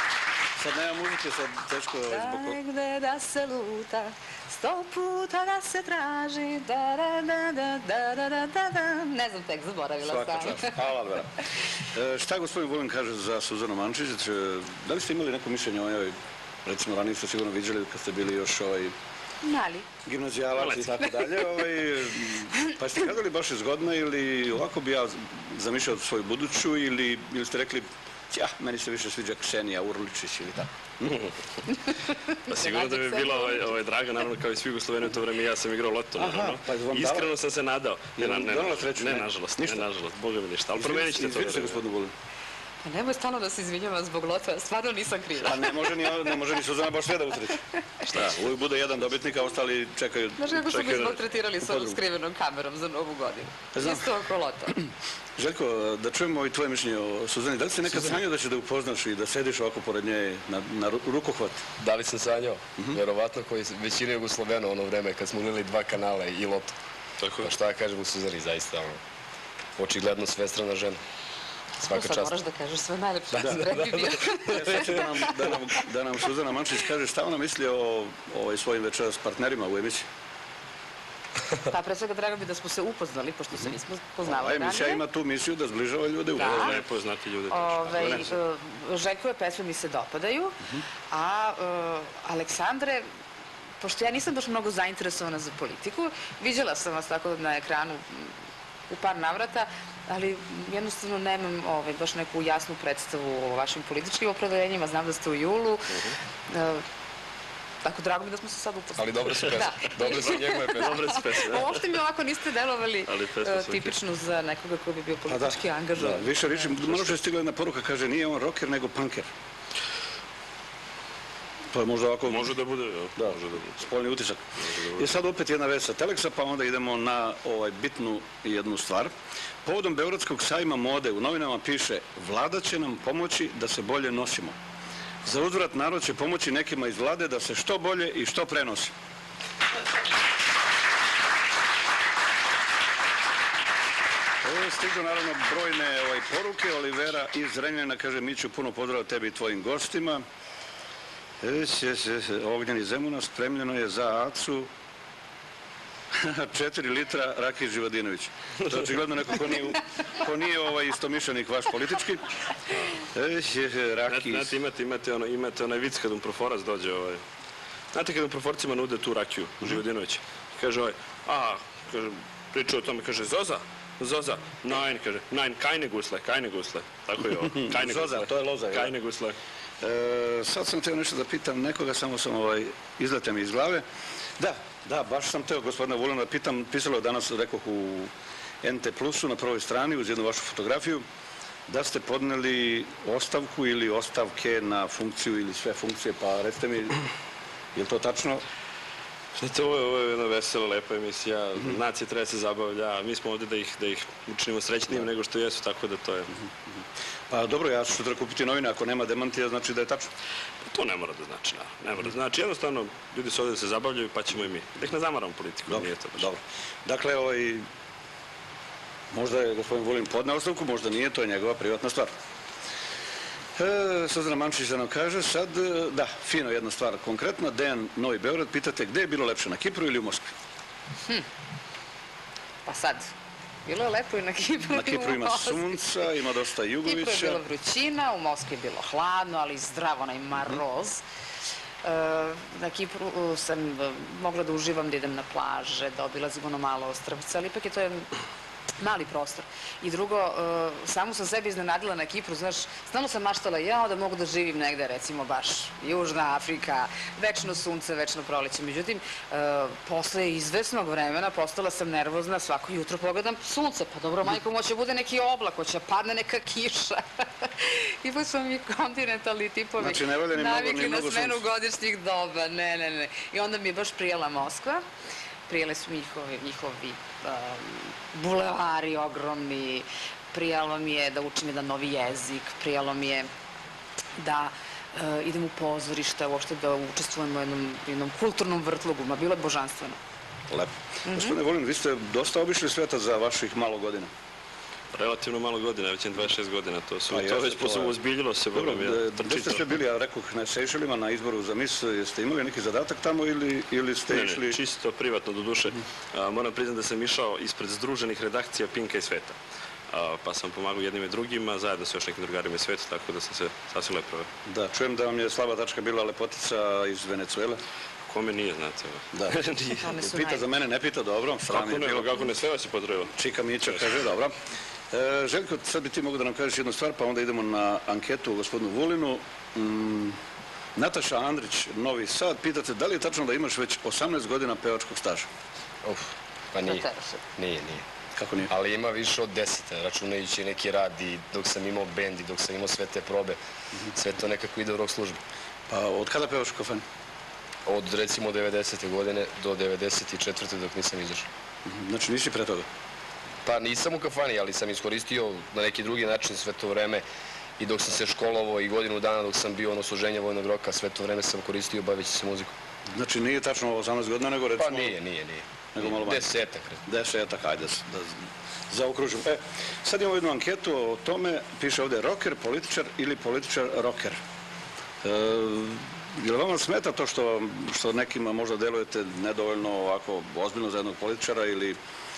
Muzike, sad teško zbog... Negde da se luta, sto puta da se traži, da da da da da da da da da. Ne znam tek, zaboravila Svaka sam. čast. Hvala, Albera. E, šta gospodin Vulin kaže za Suzanu Mančić? E, Da li ste imali neko mišljenje o njoj? Recimo, ranije ste sigurno viđali kad ste bili još ovaj, Mali. gimnazijalac i tako dalje. Ovaj, pa ste kazali baš je zgodna ili ovako bi ja zamišljao svoju buduću ili, ili ste rekli Ja, meni se više sviđa Ksenija Urličić ili tako. Pa sigurno da bi bila ovaj, ovaj draga, naravno kao i svi Jugosloveni u to vreme, ja sam igrao loto, Aha, naravno. pa? Iskreno sam se nadao. Ne, Ne. nažalost, ne, nažalost, boga mi ništa, ali promenit ćete to. Izvinite se, gospodinu. Pa nemoj stalno da se izvinjavam zbog lota, stvarno nisam kriva. Pa ne može ni, ne može ni Suzana baš sve da usreći. Šta, uvijek bude jedan dobitnik, a ostali čekaju. Znaš kako su me Čekaj, izmaltretirali sa ovom skrivenom kamerom za novu godinu? Znam. Isto oko lota. Željko, da čujemo i tvoje mišljenje o Suzani. Da li si nekad sanjao da će da upoznaš i da sediš ovako pored nje na, na ru- rukohvat? Da li sam sanjao? Verovatno koji većina Jugoslovena u ono vreme kad smo ulili dva kanala i loto. Tako je. Pa šta kažem u Suzani, zaista ono, očigledno svestrana žena. Svaka Sad čast. moraš da kažeš sve najlepše. Da, Da, da nam, da, nam, da nam Suzana Mančić kaže šta ona misli o svojim večeras partnerima u emisiji. Pa pre svega drago bi da smo se upoznali, pošto se nismo Ova poznavali emisija ranije. ima tu misiju da zbližava ljude u Da. da. Lepo je znati ljude. Ovaj, e, Željkove pesme mi se dopadaju, a e, Aleksandre, pošto ja nisam baš mnogo zainteresovana za politiku, viđala sam vas tako na ekranu u par navrata, ali jednostavno nemam ovaj, baš neku jasnu predstavu o vašim političkim opredeljenjima, znam da ste u julu, e, tako drago mi da smo se sad upoznali. Ali dobre su pesme. Da. Dobre su njegove pesme. Dobre su pesme. Uopšte mi ovako niste delovali Ali e, tipično za nekoga ko bi bio Pa politički da, angažovan. više riči, malo što je stigla jedna poruka, kaže nije on rocker nego punker. To je možda ovako... Može da bude, Da, može da bude. spoljni utisak. I sad opet jedna vest sa Teleksa, pa onda idemo na ovaj bitnu jednu stvar. Povodom Beogradskog sajma mode u novinama piše Vlada će nam pomoći da se bolje nosimo. Za uzvrat narod će pomoći nekima iz vlade da se što bolje i što prenosi. Stižu naravno brojne ovaj, poruke. Olivera iz Zrenjanina kaže Miću puno pozdrav tebi i tvojim gostima. Es, ognjeni zemuna spremljeno je za Acu 4 litra Raki Živadinović. To je očigledno neko ko nije, u- ko nije ovaj istomišljenik vaš politički. Raki. Znate, imate, imate, ono, imate onaj vic kad Umproforac dođe, ovaj. Znate kad Umproforcima nude tu rakiju, Mhm. Živodinović, kaže ovaj, a, kaže, priča o tome, kaže, Zoza, Zoza, nein, kaže, nein, keine gusle, keine gusle. Tako je ovo, Zoza, gusle. to je loza? Keine gusle. E, sad sam teo nešto da pitam nekoga, samo sam ovaj, izlete mi iz glave. Da, da, baš sam teo gospodina Vulina da pitam, pisalo je danas, rekoh u NT Plusu na prvoj strani uz jednu vašu fotografiju. da ste podneli ostavku ili ostavke na funkciju ili sve funkcije, pa recite mi, je li to tačno? Znate, ovo je, ovo je jedna vesela, lepa emisija. Mhm. Nacija treba se zabavlja, mi smo ovde da ih, da ih učinimo srećnijim nego što jesu, tako da to je... Mhm. Pa dobro, ja ću sutra kupiti novine, ako nema demantija, znači da je tačno. To ne mora da znači, da. Ne mora da znači. Jednostavno, ljudi su ovde da se zabavljaju, pa ćemo i mi. Da ih ne zamaramo politiku, Dobro, nije to baš. dobro. Dakle, ovaj, možda je gospodin Vulin podneo ostavku, možda nije, to je njegova privatna stvar. E, Suzana Mančić da nam kaže sad, e, da, fino jedna stvar, konkretno, Dejan Novi Beograd, pitate gde je bilo lepše, na Kipru ili u Moskvi? Pa sad, bilo je lepo i na Kipru Na i u Kipru ima sunca, ima dosta Kipru je Jugovića. bilo vrućina, u Moskvi je bilo hladno, ali zdravo, onaj maroz. E, na Kipru sam uh, mogla da uživam, da idem na plaže, da obilazim ono malo ostrvce, ali ipak je to jedan mali prostor. I drugo, uh, samo sam sebi iznenadila na Kipru, znaš, stalno sam maštala ja da mogu da živim negde, recimo baš Južna Afrika, večno sunce, večno proleće. Međutim, uh, posle izvesnog vremena postala sam nervozna, svako jutro pogledam sunce, pa dobro, majko, moće bude neki oblak, hoće padne neka kiša. Ipak smo mi kontinentalni tipovi Znači, ne ni mnogo- ni navikli na smenu godišnjih doba, ne, ne, ne. I onda mi je baš prijela Moskva, prijele su njihovi, njihovi um, bulevari ogromni, prijalo mi je da učim jedan novi jezik, prijalo mi je da uh, idem u pozorište, uopšte da učestvujem u jednom, jednom kulturnom vrtlogu, ma bilo je božanstveno. Lepo. Mhm. Gospodine Vulin, vi ste dosta obišli sveta za vaših malo godina. Relativno malo godina, već je 26 godina, to su, Pa to već je- uzbiljilo se, Dobro, e, ja gde ste sve bili, ja rekoh, na Sejšelima, na izboru za mis, jeste imali neki zadatak tamo ili, ili ste Ne, išli... ne, čisto privatno do duše. A, moram priznati da sam išao ispred združenih redakcija Pinka i Sveta. A, pa sam pomagao jednim i drugima, zajedno sa još nekim drugarima iz sveta, tako da sam se sasvim lepo. Da, čujem da vam je slaba tačka bila lepotica iz Venecuele. Kome nije, znate. evo. Da. Nije. Pita za mene, ne pita, dobro. Kako ne, bilo. kako ne, sve vas je potrebao. Čika Mića kaže, dobro. E, Željko, sad bi ti mogu da nam kažeš jednu stvar, pa onda idemo na anketu o gospodinu Vulinu. Mm, Nataša Andrić, Novi Sad, pitate da li je tačno da imaš već 18 godina pevačkog staža? Uf, pa nije. Nije, nije. Kako nije? Ali ima više od deseta, računajući neki rad i dok sam imao bend i dok sam imao sve te probe, sve to nekako ide u rock službi. Pa od kada pevaš u kafani? Od recimo 90. godine do 94. dok nisam izašao. Znači nisi pre toga? Pa nisam u kafani, ali sam iskoristio na neki drugi način sve to vreme i dok sam se školovao i godinu dana dok sam bio na osluženje vojnog roka, sve to vreme sam koristio baveći se muzikom. Znači nije tačno 18 godina, nego recimo... Pa nije, nije, nije. Nego malo manje. Desetak. Desetak, ajde da, da zaokružim. E, sad imamo jednu anketu o tome, piše ovde rocker, političar ili političar rocker. E, je li vama smeta to što, što nekima možda delujete nedovoljno ovako ozbiljno za jednog političara ili